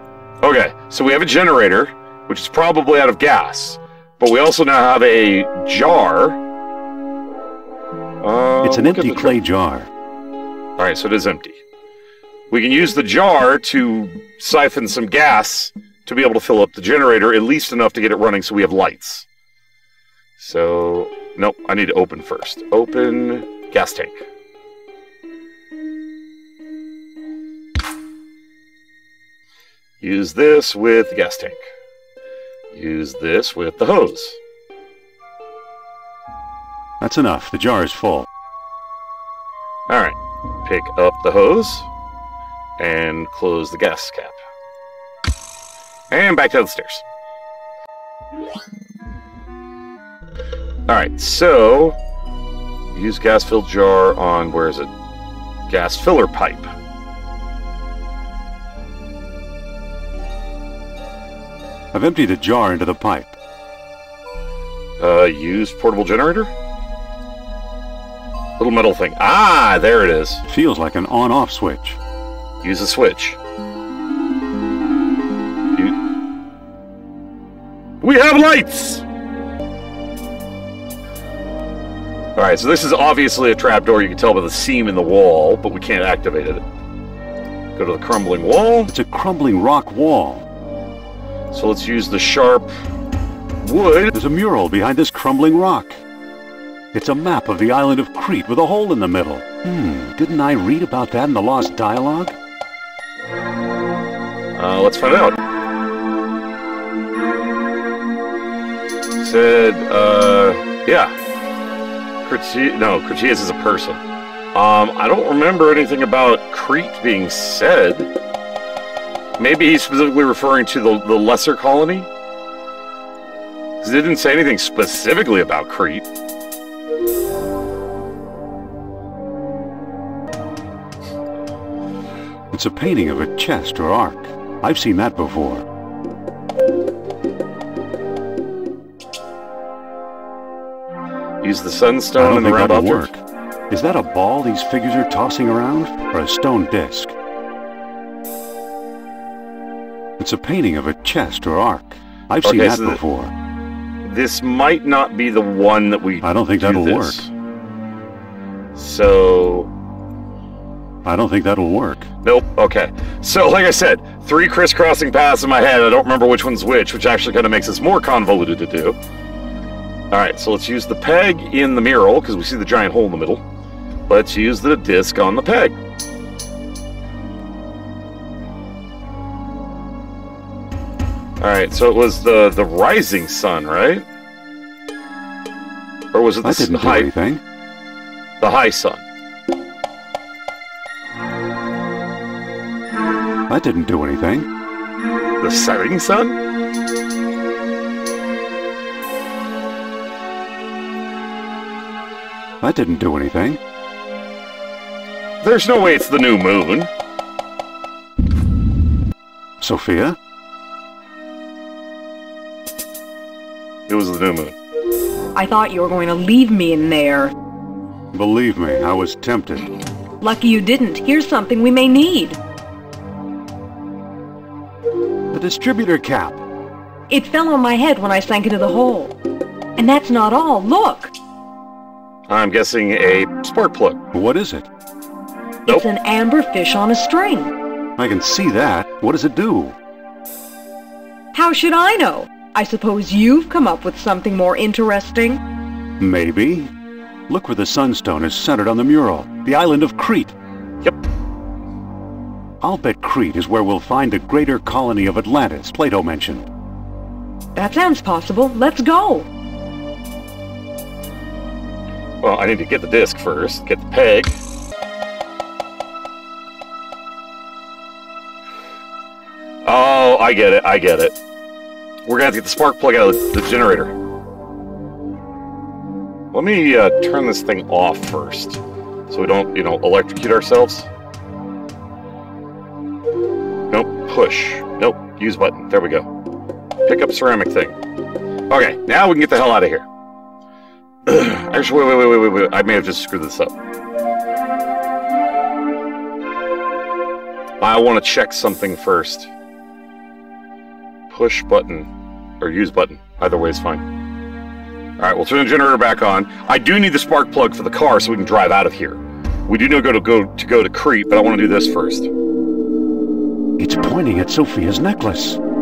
Okay, so we have a generator, which is probably out of gas, but we also now have a jar. Uh, It's an empty clay jar. All right, so it is empty. We can use the jar to siphon some gas to be able to fill up the generator, at least enough to get it running so we have lights. So, nope, I need to open first. Open gas tank. Use this with the gas tank. Use this with the hose. That's enough. The jar is full. All right, pick up the hose and close the gas cap. And back down the stairs. All right, so use gas filled jar on where is it? Gas filler pipe. I've emptied a jar into the pipe. Uh, use portable generator. Little metal thing. Ah, there it is. Feels like an on-off switch. Use a switch. We have lights! Alright, so this is obviously a trapdoor. You can tell by the seam in the wall, but we can't activate it. Go to the crumbling wall. It's a crumbling rock wall. So let's use the sharp wood. There's a mural behind this crumbling rock. It's a map of the island of Crete with a hole in the middle. Hmm, didn't I read about that in the Lost Dialogue? Uh, let's find out. Said, uh, yeah. Crete- no, Critias is a person. Um, I don't remember anything about Crete being said. Maybe he's specifically referring to the, the lesser colony? Because they didn't say anything specifically about Crete. It's a painting of a chest or ark. I've seen that before. Use the sunstone and the round that'll work. Is that a ball these figures are tossing around? Or a stone disc? It's a painting of a chest or ark. I've seen that so before. This might not be the one that we. I don't think do that'll this. So I don't think that'll work. Nope. Okay. So, like I said, three crisscrossing paths in my head. I don't remember which one's which, which actually kind of makes this more convoluted to do. All right. So let's use the peg in the mural because we see the giant hole in the middle. Let's use the disc on the peg. All right. So it was the the rising sun, right? Or was it the didn't high anything. the high sun? That didn't do anything. The setting sun? That didn't do anything. There's no way it's the new moon. Sophia? It was the new moon. I thought you were going to leave me in there. Believe me, I was tempted. Lucky you didn't. Here's something we may need. The distributor cap. It fell on my head when I sank into the hole. And that's not all. Look! I'm guessing a spark plug. What is it? Nope. It's an amber fish on a string. I can see that. What does it do? How should I know? I suppose you've come up with something more interesting? Maybe. Look where the sunstone is centered on the mural. The island of Crete. Yep. I'll bet Crete is where we'll find the greater colony of Atlantis Plato mentioned. That sounds possible. Let's go. Well, I need to get the disc first, get the peg. Oh, I get it, I get it. We're gonna have to get the spark plug out of the, generator. Let me uh, turn this thing off first, so we don't, you know, electrocute ourselves. Nope, push. Nope, use button. There we go. Pick up ceramic thing. Okay, now we can get the hell out of here. Actually, wait, wait, wait, wait, wait. I may have just screwed this up. I want to check something first. Push button. Or use button. Either way is fine. Alright, we'll turn the generator back on. I do need the spark plug for the car so we can drive out of here. We do know go to go to go to Crete, but I want to do this first. It's pointing at Sophia's necklace.